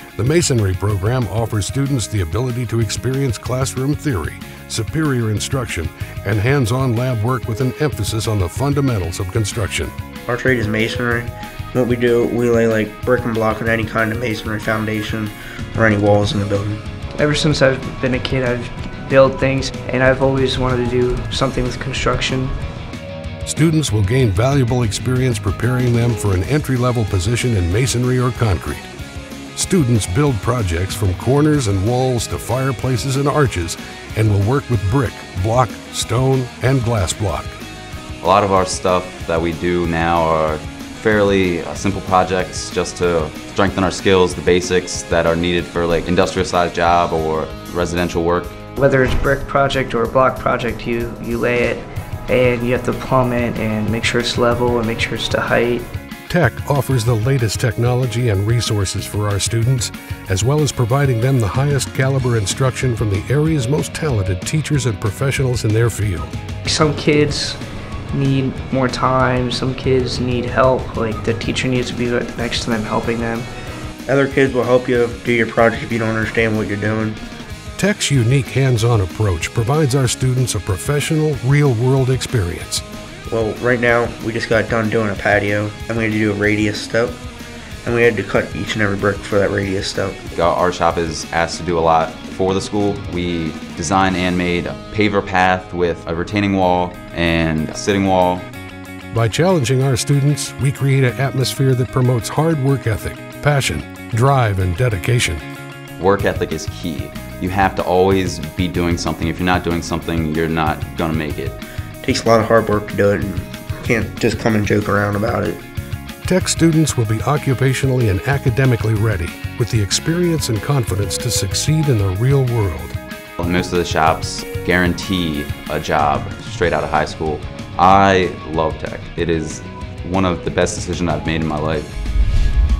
The Masonry program offers students the ability to experience classroom theory, superior instruction, and hands on lab work with an emphasis on the fundamentals of construction. Our trade is masonry. What we do, we lay like brick and block on any kind of masonry foundation or any walls in the building. Ever since I've been a kid, I've built things and I've always wanted to do something with construction. Students will gain valuable experience preparing them for an entry level position in masonry or concrete. Students build projects from corners and walls to fireplaces and arches and will work with brick, block, stone, and glass block. A lot of our stuff that we do now are fairly uh, simple projects just to strengthen our skills, the basics that are needed for like industrial sized job or residential work. Whether it's brick project or block project, you, you lay it and you have to plumb it and make sure it's level and make sure it's the height. Tech offers the latest technology and resources for our students, as well as providing them the highest caliber instruction from the area's most talented teachers and professionals in their field. Some kids need more time, some kids need help, like the teacher needs to be next to them helping them. Other kids will help you do your project if you don't understand what you're doing. Tech's unique hands on approach provides our students a professional, real world experience. Well, right now, we just got done doing a patio, and we had to do a radius step, and we had to cut each and every brick for that radius step. Our shop is asked to do a lot for the school. We designed and made a paver path with a retaining wall and a sitting wall. By challenging our students, we create an atmosphere that promotes hard work ethic, passion, drive, and dedication. Work ethic is key. You have to always be doing something. If you're not doing something, you're not going to make it. It takes a lot of hard work to do it, and can't just come and joke around about it. Tech students will be occupationally and academically ready with the experience and confidence to succeed in the real world. Most of the shops guarantee a job straight out of high school. I love tech. It is one of the best decisions I've made in my life.